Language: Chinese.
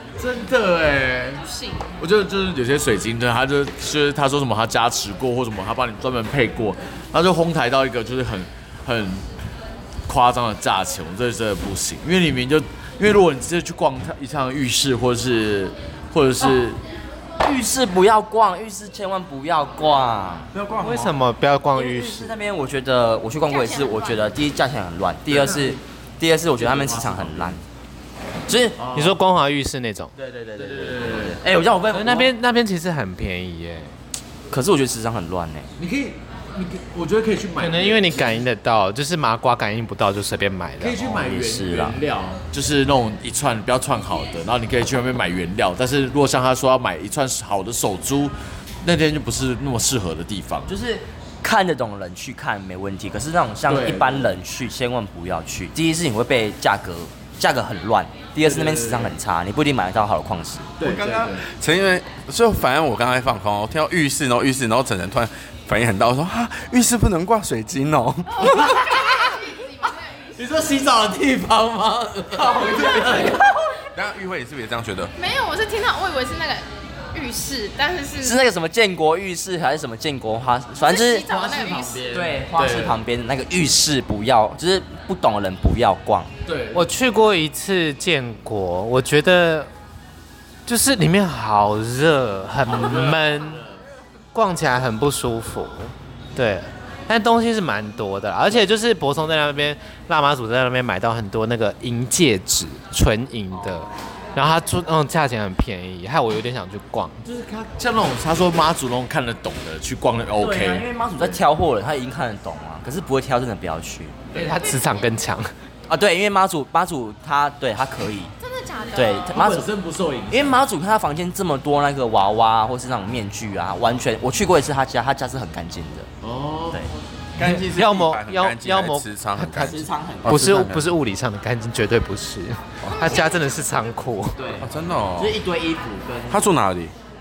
真的哎。不行，我觉得就是有些水晶的，他就就是他说什么他加持过或什么，他帮你专门配过，他就哄抬到一个就是很很夸张的价钱，我这真的不行，因为你明明就因为如果你直接去逛一趟浴室或者是或者啊是浴室不要逛，浴室千万不要逛。 为什么不要逛浴哦浴室室？那边，我觉得我去逛过一次，我觉得第一价钱很乱，第二是第二是我觉得他们市场很烂，就是你说光华浴室那种，对对对对对对对。哎，我叫我被可是那，边那边其实很便宜耶，可是我觉得市场很乱呢。你可以你可以我觉得可以去买可能因为你感应得到，就是麻瓜感应不到就随便买的可以。去买哦原也是啦原料，就是那种一串不要串好的，然后你可以去外面买原料，但是如果像他说要买一串好的手珠，那天就不是那么适合的地方。就是看得懂人去看没问题，可是那种像对一般人去，千万不要去。第一是你会被价格价格很乱，第二是那边市场很差，你不一定买得到好的矿石。嗯对，刚刚陈因为就反正我刚才放空，我听到浴室，然后浴室，然后陈晨突然反应很大，我说啊，浴室不能挂水晶哦。你说洗澡的地方吗？然后玉慧你是不是也这样觉得？ 没有，我是听到，我以为是那个浴室，但是是是那个什么建国浴室还是什么建国花，反正就是洗澡的那个浴室，对花市旁边的那个浴室不要，就是不懂的人不要逛。对，我我去过一次建国，我觉得就是里面好热，很闷，逛起来很不舒服。对，但东西是蛮多的啦，而且就是柏松在那边，辣妈组在那边买到很多那个银戒指，纯银的。然后它出嗯价钱很便宜，害我有点想去逛。就是他像那种他说妈祖那种看得懂的去逛那个哦对啊因 OK，为妈祖在挑货了，他已经看得懂啊，可是不会挑真的不要去对，它磁场更强。啊。对，因为妈祖妈祖他对他可以，真的假的？对妈祖身不受影响因为马祖他房间这么多那个娃娃啊或是那种面具啊，完全我去过一次他家，他家是很干净的，哦，干净是要么地板很要干净要还是么磁场很干净，场很不是哦是这样的不是物理上的干净，绝对不是。他家真的是仓库，对，哦，真的哦就。是一堆衣服跟他住哪里？